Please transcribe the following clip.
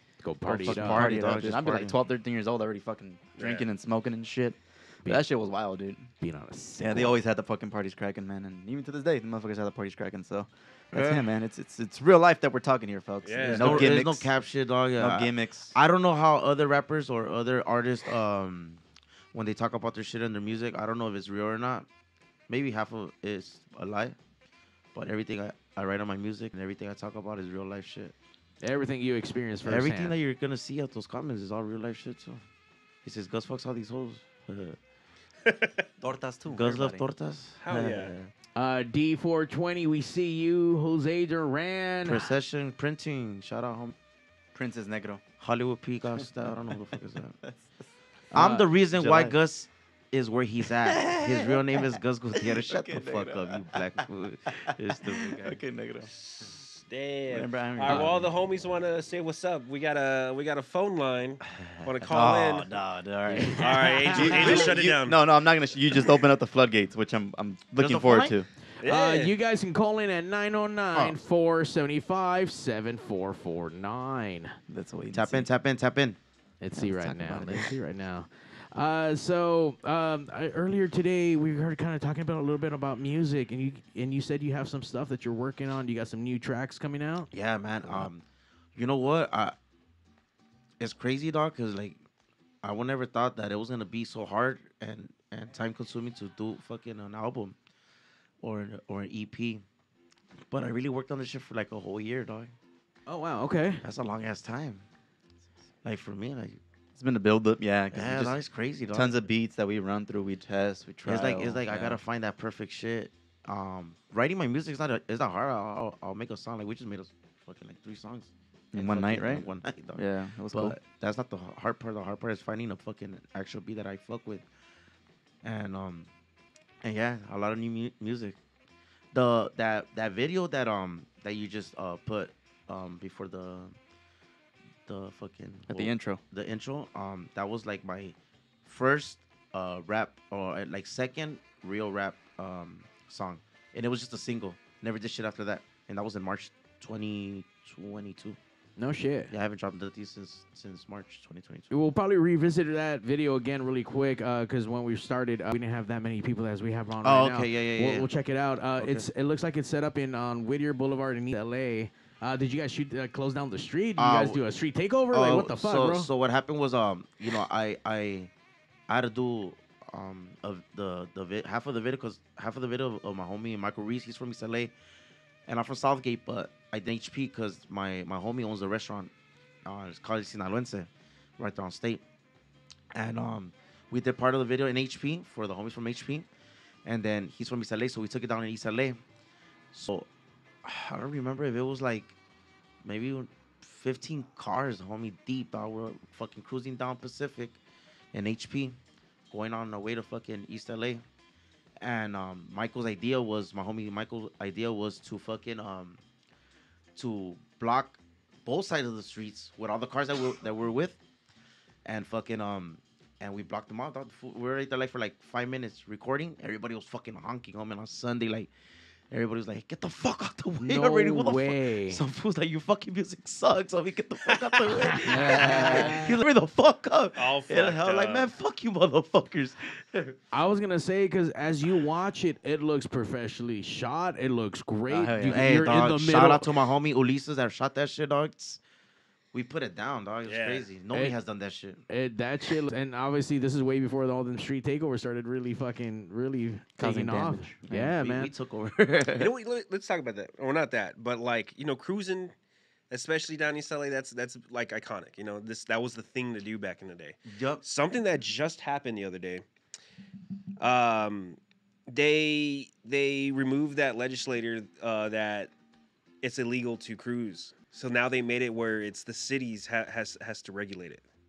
go Go party. it fucking up. party, Party, dog. dog, And just I'd be like partying. 12, 13 years old, already fucking drinking and smoking and shit. But Yeah. that shit was wild, dude. Being on a s- Yeah, they always had the fucking parties cracking, man. And even to this day, the motherfuckers have the parties cracking. So that's Yeah. yeah. man. It's it's it's real life that we're talking here, folks. Yeah. There's No, no gimmicks. there's no cap shit, dog. no Uh, gimmicks. I don't know how other rappers or other artists, um, when they talk about their shit and their music, I don't know if it's real or not. Maybe half of it's a lie, but everything I, I write on my music and everything I talk about is real life shit. Everything you experience firsthand. Everything that you're gonna see at those comments is all real life shit too. He says Gus fucks all these hoes. tortas too. Gus love tortas. Hell yeah. Uh, D420, we see you, Jose Duran. Procession printing. Shout out home. Princess Negro. Hollywood Peacocks. I don't know who the fuck is that. Uh, I'm the reason why July. Gus is where he's at. His real name is Gus Gutierrez. Shut the fuck up, you black fool. It's the Okay, Negro. Damn. Remember, I'm All right, your well, all Uh, dog. the homies want to say what's up. We got a we got a phone line. Want to call Oh, in? no, all right. All right, Angel, Angel, shut it You- down. No, no, I'm not gonna. Sh- you just open up the floodgates, which I'm I'm looking a forward flight? to. Yeah. Uh, you guys can call in at 909 475 7449. That's what you Tap in, tap in, tap in. Let's see let's right talk now. about it. Let's see right now. Uh, so um, I, earlier today we heard kind of talking about a little bit about music, and you and you said you have some stuff that you're working on. You got some new tracks coming out. Yeah, man. Um, you know what? I it's crazy, dog. Cause like, I would never thought that it was gonna be so hard and and time consuming to do fucking an album or an- E or an EP. But I really worked on this shit for like a whole year, dog. Oh wow, okay. That's a long ass time. Like for me, like It's been a build up, yeah. 'cause we yeah, just- dog, it's crazy, dog. tons of beats that we run through, we test, we try. It's like it's like I gotta find that perfect shit. Um, writing my music's not a, it's not hard. I'll, I'll I'll make a song. Like we just made us fucking like three songs In one night, fucking, right? like, One night, dog. Yeah, it was but cool. that's not the h- hard part. The hard part is finding a fucking actual beat that I fuck with, and um, and yeah, a lot of new mu- music. The that that video that um that you just uh put um before the the fucking At the well, intro, the intro um that was like my first uh rap or uh, like second real rap um song and it was just a single never did shit after that and that was in march 2022 No shit. yeah i haven't dropped nothing since since march 2022 We'll probably revisit that video again really quick because when we started, uh, we didn't have that many people as we have on. Oh, right okay, yeah, now. yeah, We'll, yeah. we'll check it out. Uh, Okay. It's it looks like it's set up in on Whittier Boulevard in East L.A. Uh, did you guys shoot uh, close down the street? Did you Uh, oh, guys do a street takeover? like what the fuck, so, bro? so what happened was um you know i i i had to do um of the the vid, half of the video because half of the video of, my homie michael reese he's from east la and i'm from southgate but i did hp because my my homie owns a restaurant uh it's called sinaloense right there on state and um we did part of the video in hp for the homies from hp and then he's from east la so we took it down in east la so i don't remember if it was like maybe 15 cars, homie, deep. I were fucking cruising down Pacific in HP, going on our way to fucking East LA. And um, Michael's idea was my homie Michael's idea was to fucking um to block both sides of the streets with all the cars that we that we're with, and fucking um and we blocked them out. dog. Fu- We were right there like for like five minutes recording. Everybody was fucking honking, homie. And on Sunday, like everybody was like, "Get the fuck out the way No already!" What the fuck? way. Some fool's like, "Your fucking music sucks, homie. Get the fuck out the way." He's like, "Hurry the fuck up!" All and fucked I'm like, up. "Man, fuck you, motherfuckers." I was gonna say because as you watch it, it looks professionally shot. It looks great. hell yeah. you, Oh, Hey, are dog, in the middle. shout out to my homie Ulises that shot that shit, dog. It's- we put it down, dog. It was Yeah. crazy. Nobody Hey. has done that shit. It, that shit, looks- and obviously this is way before all them street takeovers started really fucking really Causing taking off. damage. Yeah, we, man. we took over. You know, what, let- let's talk about that. Or not that, but like you know, cruising, especially down East LA. That's that's like iconic. You know, this that was the thing to do back in the day. Yup. Something that just happened the other day. Um, they they removed that legislator uh, that it's illegal to cruise. So now they made it where it's the cities ha- has has to regulate it.